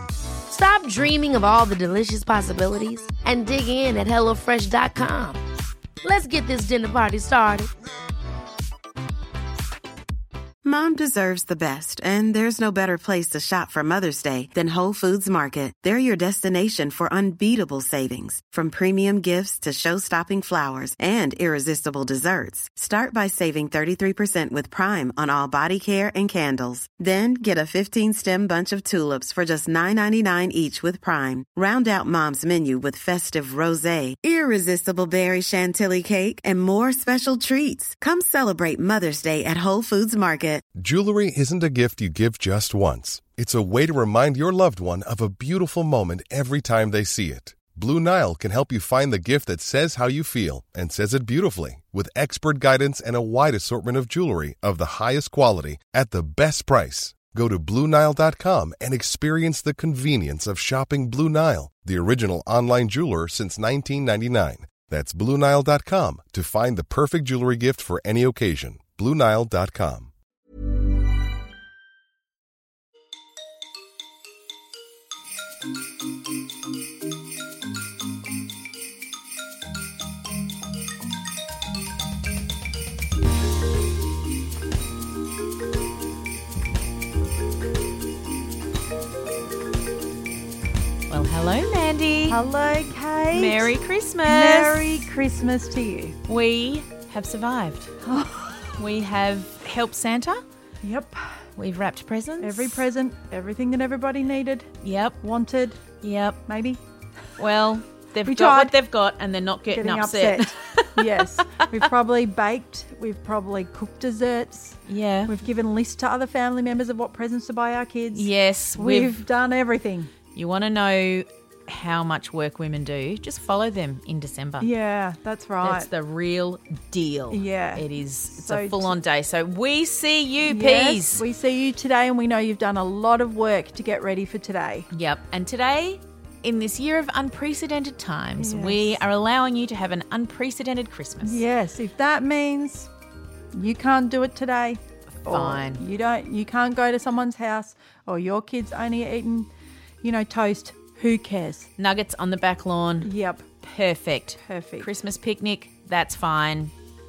Stop dreaming of all the delicious possibilities and dig in at HelloFresh.com. Let's get this dinner party started. Mom deserves the best, and there's no better place to shop for Mother's Day than Whole Foods Market. They're your destination for unbeatable savings, from premium gifts to show-stopping flowers and irresistible desserts. Start by saving 33% with Prime on all body care and candles. Then get a 15-stem bunch of tulips for just $9.99 each with Prime. Round out Mom's menu with festive rosé, irresistible berry chantilly cake, and more special treats. Come celebrate Mother's Day at Whole Foods Market. Jewelry isn't a gift you give just once. It's a way to remind your loved one of a beautiful moment every time they see it. Blue Nile can help you find the gift that says how you feel and says it beautifully with expert guidance and a wide assortment of jewelry of the highest quality at the best price. Go to BlueNile.com and experience the convenience of shopping Blue Nile, the original online jeweler since 1999. That's BlueNile.com to find the perfect jewelry gift for any occasion. BlueNile.com. Well, hello, Mandy. Hello, Kate. Merry Christmas. Merry Christmas to you. We have survived. we have helped Santa. Yep. We've wrapped presents. Every present, everything that everybody needed, Yep. wanted, Yep. maybe. Well, they've We got what tried. they've got, and they're not getting, Getting upset. upset. yes. We've probably baked. We've probably cooked desserts. yeah. We've given lists to other family members of what presents to buy our kids. yes. We've, We've. done everything. You want to know how much work women do? Just follow them in December. Yeah, that's right. That's the real deal. Yeah. It is. It's So a full on day. So we see you, Yes, peas. we see you today, and we know you've done a lot of work to get ready for today. Yep. And today, in this year of unprecedented times, we are allowing you to have an unprecedented Christmas. Yes, if that means you can't do it today, or Fine. You don't. You can't go to someone's house, or your kids only eating, you know, toast. Who cares? Nuggets on the back lawn. Yep. Perfect. Perfect. Christmas picnic. That's fine.